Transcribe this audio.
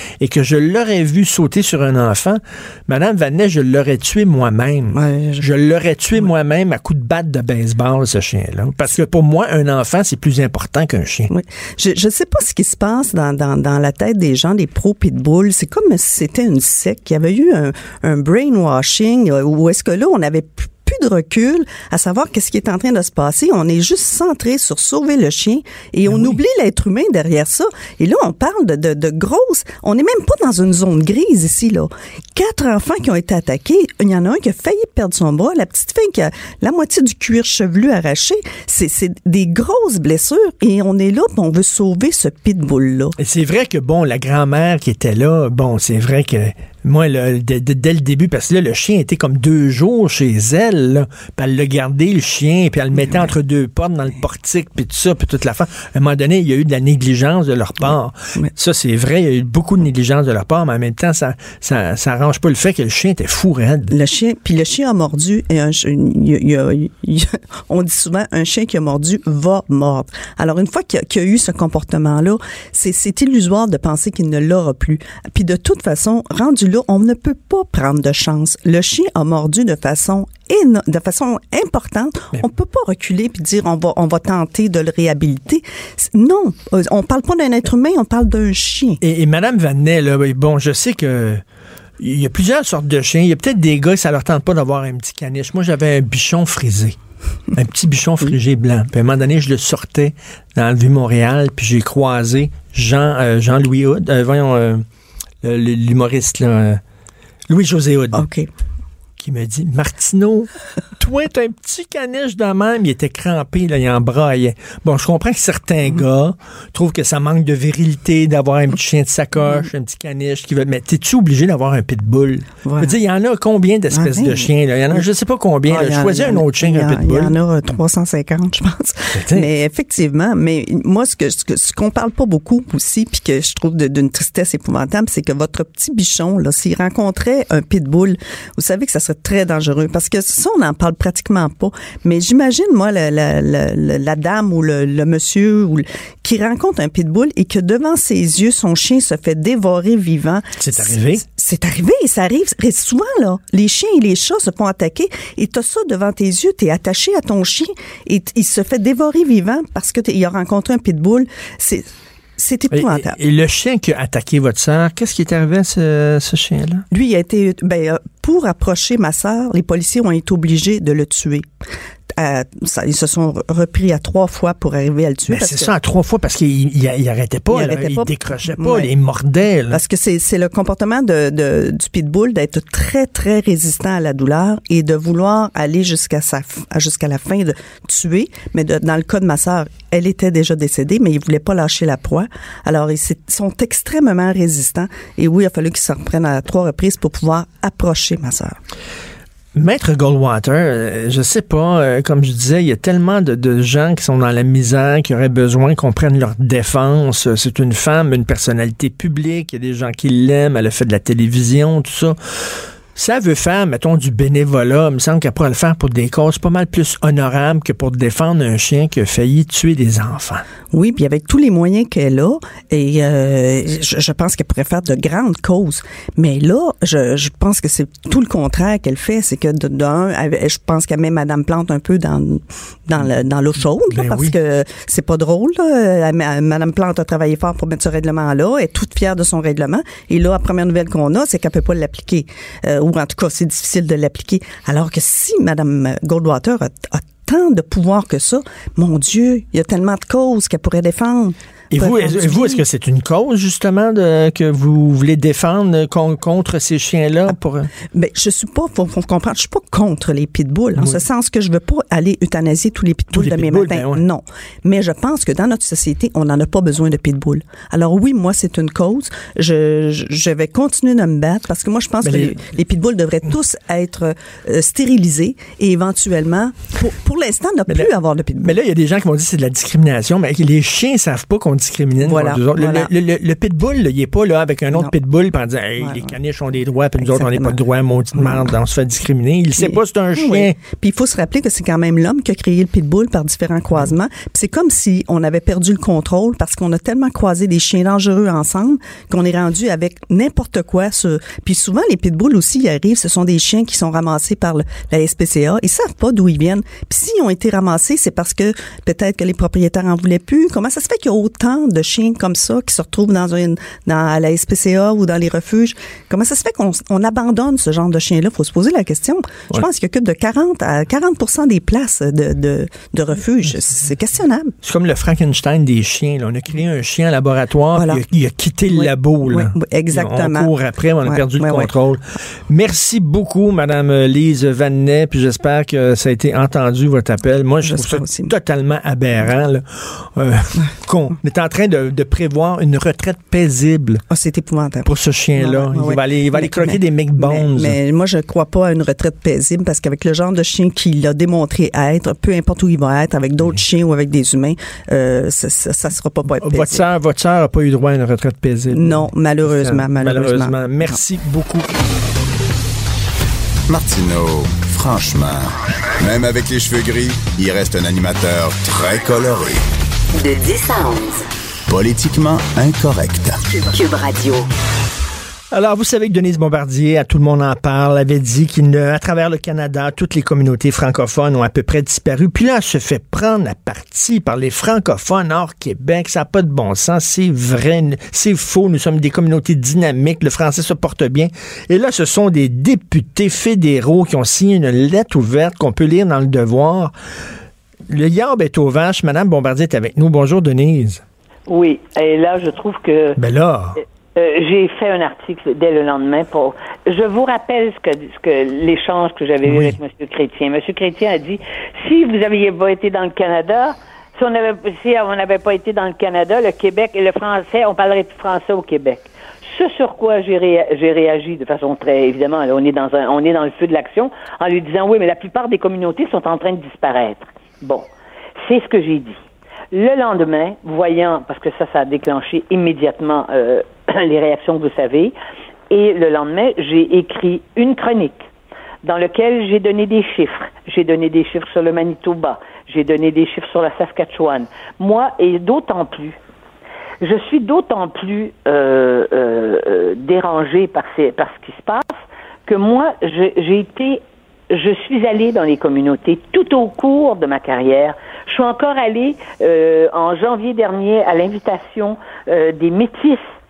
et que je l'aurais vu sauter sur un enfant, Madame Vanet, je l'aurais tué moi-même. Ouais, je- je l'aurais tué moi-même à coup de batte de baseball, ce chien-là. Parce que pour moi, un enfant, c'est plus important qu'un chien. Je ne sais pas ce qui se passe dans, dans, dans la tête des gens, des pros pitbull. C'est comme si c'était une secte, qu'il y avait eu un, un brainwashing, euh, ou est-ce que là, on avait plus de recul à savoir qu'est-ce qui est en train de se passer. On est juste centré sur sauver le chien et on oublie l'être humain derrière ça. Et là, on parle de, de, de grosses... On n'est même pas dans une zone grise ici, là. Quatre enfants qui ont été attaqués. Il y en a un qui a failli perdre son bras. La petite fille qui a la moitié du cuir chevelu arraché. C'est c'est des grosses blessures et on est là, on veut sauver ce pitbull-là. Et c'est vrai que, bon, la grand-mère qui était là, bon, c'est vrai que moi, là, dès, le début, parce que là, le chien était comme deux jours chez elle, là. Puis elle l'a gardé, le chien, puis elle le mettait entre deux portes dans le portique, puis tout ça, puis toute la fin. À un moment donné, il y a eu de la négligence de leur part. Ça, c'est vrai, il y a eu beaucoup de négligence de leur part, mais en même temps, ça, ça, ça arrange pas le fait que le chien était fou raide. Le chien, puis le chien a mordu et un, il il il on dit souvent un chien qui a mordu va mordre. Alors une fois qu'il y a, a eu ce comportement-là, c'est, c'est illusoire de penser qu'il ne l'aura plus. Puis de toute façon, rendu là, on ne peut pas prendre de chance. Le chien a mordu de façon de façon importante. On peut pas reculer puis dire on va on va tenter de le réhabiliter. Non, Euh, on parle pas d'un être humain, on parle d'un chien. Et, et Madame Vanet, là, bon, je sais que il y a plusieurs sortes de chiens. Il y a peut-être des gars, ça leur tente pas d'avoir un petit caniche. Moi, j'avais un bichon frisé. Un petit bichon frisé blanc. Puis à un moment donné, je le sortais dans le Vieux-Montréal, puis j'ai croisé Jean, euh, Jean-Louis Hood, euh, voyons, euh, l'humoriste, là, euh, Louis-José Hood, OK. qui me dit Martineau, toi, t'as un petit caniche de même. Il était crampé, là, il en braillait. Bon, je comprends que certains Mm. gars trouvent que ça manque de virilité d'avoir un petit chien de sacoche, un petit caniche qui veut. Mais t'es-tu obligé d'avoir un pitbull? Je Ouais. veux dire, il y en a combien d'espèces Ah, de oui. chiens, là? Il y en a, je sais pas combien. Ah, là. en- Choisis un en- autre chien qu'un en- pitbull. Il y en a euh, 350, je pense. sais. Mais effectivement, mais moi, ce que ce, qu'on parle pas beaucoup aussi, puis que je trouve d'une tristesse épouvantable, c'est que votre petit bichon, là, s'il rencontrait un pitbull, vous savez que ça serait très dangereux, parce que ça, on n'en parle pratiquement pas. Mais j'imagine, moi, la, la, la, dame ou le, le monsieur ou le- qui rencontre un pitbull et que devant ses yeux, son chien se fait dévorer vivant. C'est arrivé? C'est arrivé, ça arrive souvent, là. Les chiens et les chats se font attaquer et t'as ça devant tes yeux, t'es attaché à ton chien et il se fait dévorer vivant parce que t'es- il a rencontré un pitbull. C'est, c'est épouvantable. et le chien qui a attaqué votre sœur, qu'est-ce qui est arrivé à ce, ce chien-là? Lui, il a été, ben, euh, pour approcher ma sœur, les policiers ont été obligés de le tuer. Ça, ils se sont repris à trois fois pour arriver à le tuer. Ben, c'est ça, à trois fois, parce qu'il il, il arrêtait pas. Il là. arrêtait il pas. décrochait pas, Ouais. il mordait. là. Parce que c'est le comportement de, de- du pitbull d'être très très résistant à la douleur et de vouloir aller jusqu'à sa jusqu'à la fin de tuer. Mais de- dans le cas de ma sœur, elle était déjà décédée, mais il voulait pas lâcher la proie. Alors ils sont extrêmement résistants et oui, il a fallu qu'ils se reprennent à trois reprises pour pouvoir approcher ma sœur. Maître Goldwater, euh, je sais pas, euh, comme je disais, il y a tellement de, gens qui sont dans la misère, qui auraient besoin qu'on prenne leur défense. C'est une femme, une personnalité publique, il y a des gens qui l'aiment, elle a fait de la télévision, tout ça. Ça veut faire, mettons, du bénévolat. Il me semble qu'elle pourrait le faire pour des causes pas mal plus honorables que pour défendre un chien qui a failli tuer des enfants. Oui, puis avec tous les moyens qu'elle a, et euh, je, je pense qu'elle pourrait faire de grandes causes. Mais là, je, je pense que c'est tout le contraire qu'elle fait, c'est que de- d'un, je pense qu'elle met Madame Plante un peu dans dans le- dans l'eau chaude, là, Ben parce oui. que c'est pas drôle. Là. Met- Madame Plante a travaillé fort pour mettre ce règlement-là, elle est toute fière de son règlement, et là, la première nouvelle qu'on a, c'est qu'elle peut pas l'appliquer, Euh, ou en tout cas, c'est difficile de l'appliquer. Alors que si Madame Goldwater a, a tant de pouvoir que ça, mon Dieu, il y a tellement de causes qu'elle pourrait défendre. Et vous, est- vous, est-ce que c'est une cause, justement, de, que vous voulez défendre con- contre ces chiens-là? Pour... Ben, je suis pas, faut, faut comprendre, je suis pas contre les pitbulls, en Oui. ce sens que je veux pas aller euthanasier tous les pitbulls Tous les de mes pitbulls, ben ouais. Non. Mais je pense que dans notre société, on n'en a pas besoin de pitbulls. Alors oui, moi, c'est une cause. Je, je, je vais continuer de me battre parce que moi, je pense Ben, que les- les, les pitbulls devraient tous être euh, stérilisés et éventuellement, pour, pour l'instant, ne plus là- avoir de pitbulls. Mais là, il y a des gens qui vont dire que c'est de la discrimination, mais les chiens savent pas qu'on discrimine Voilà, autres. Le- voilà. Le, le- le pitbull, il est pas là avec un autre Non. pitbull en disant hey, Ouais, les caniches ont des droits, puis nous autres, on n'a pas de droits, maudite merde, on se fait discriminer. Il sait pas c'est un chien. oui. Puis il faut se rappeler que c'est quand même l'homme qui a créé le pitbull par différents croisements. Puis c'est comme si on avait perdu le contrôle parce qu'on a tellement croisé des chiens dangereux ensemble qu'on est rendu avec n'importe quoi. Ce... Puis souvent les pitbulls aussi ils arrivent, ce sont des chiens qui sont ramassés par le- la SPCA. Ils savent pas d'où ils viennent. Puis s'ils ont été ramassés, c'est parce que peut-être que les propriétaires en voulaient plus. Comment ça se fait qu'il y a autant de chiens comme ça qui se retrouvent dans une dans à la SPCA ou dans les refuges. Comment ça se fait qu'on on abandonne ce genre de chiens-là Faut se poser la question. Je pense qu'il occupe de 40 à 40% des places de de, de refuges. C'est questionnable. C'est comme le Frankenstein des chiens. là. On a créé un chien en laboratoire, Voilà. il, a, il a quitté le Oui. labo. Là. Oui, exactement. On court après, on a perdu le ouais, contrôle. Merci beaucoup, Madame Lise Vanet, puis j'espère que ça a été entendu, votre appel. Moi, je trouve ça aussi. totalement aberrant. là. Euh, qu'on est en train de, de prévoir une retraite paisible Ah, c'est épouvantable. pour ce chien-là. Il ouais. va aller, il va aller croquer mais- des McBones. Mais, mais moi, je crois pas à une retraite paisible parce qu'avec le genre de chien qu'il a démontré être, peu importe où il va être, avec d'autres chiens ou avec des humains, euh, ça, ça sera pas, pas être Votre paisible. sœur, votre n'a pas eu droit à une retraite paisible. Non, malheureusement, malheureusement. Merci beaucoup. Martineau, franchement, même avec les cheveux gris, il reste un animateur très coloré. De 10 à 11. Politiquement incorrect. Cube Radio. Alors, vous savez que Denise Bombardier, à tout le monde en parle, avait dit qu'à travers le Canada, toutes les communautés francophones ont à peu près disparu. Puis là, elle se fait prendre à partie par les francophones hors Québec. Ça n'a pas de bon sens. C'est vrai, c'est faux. Nous sommes des communautés dynamiques. Le français se porte bien. Et là, ce sont des députés fédéraux qui ont signé une lettre ouverte qu'on peut lire dans le devoir. Le yarb est aux vaches. Madame Bombardier est avec nous. Bonjour, Denise. Oui, et là, je trouve que Ben là, euh, j'ai fait un article dès le lendemain pour. Je vous rappelle ce que, ce que l'échange que j'avais eu avec M. Chrétien. M. Chrétien a dit si vous aviez pas été dans le Canada, si on n'avait si on n'avait pas été dans le Canada, le Québec et le français, on parlerait de français au Québec. Ce sur quoi j'ai ré- j'ai réagi de façon très évidemment, là, on est dans un, on est dans le feu de l'action, en lui disant oui, mais la plupart des communautés sont en train de disparaître. Bon, c'est ce que j'ai dit. Le lendemain, voyant, parce que ça, ça a déclenché immédiatement euh, les réactions que vous savez, et le lendemain, j'ai écrit une chronique dans laquelle j'ai donné des chiffres. J'ai donné des chiffres sur le Manitoba, j'ai donné des chiffres sur la Saskatchewan. Moi, et d'autant plus, je suis d'autant plus euh, euh, euh, dérangée par, ce qui se passe que moi, j'ai été, je suis allée dans les communautés tout au cours de ma carrière. Je suis encore allée euh, en janvier dernier à l'invitation euh, des métis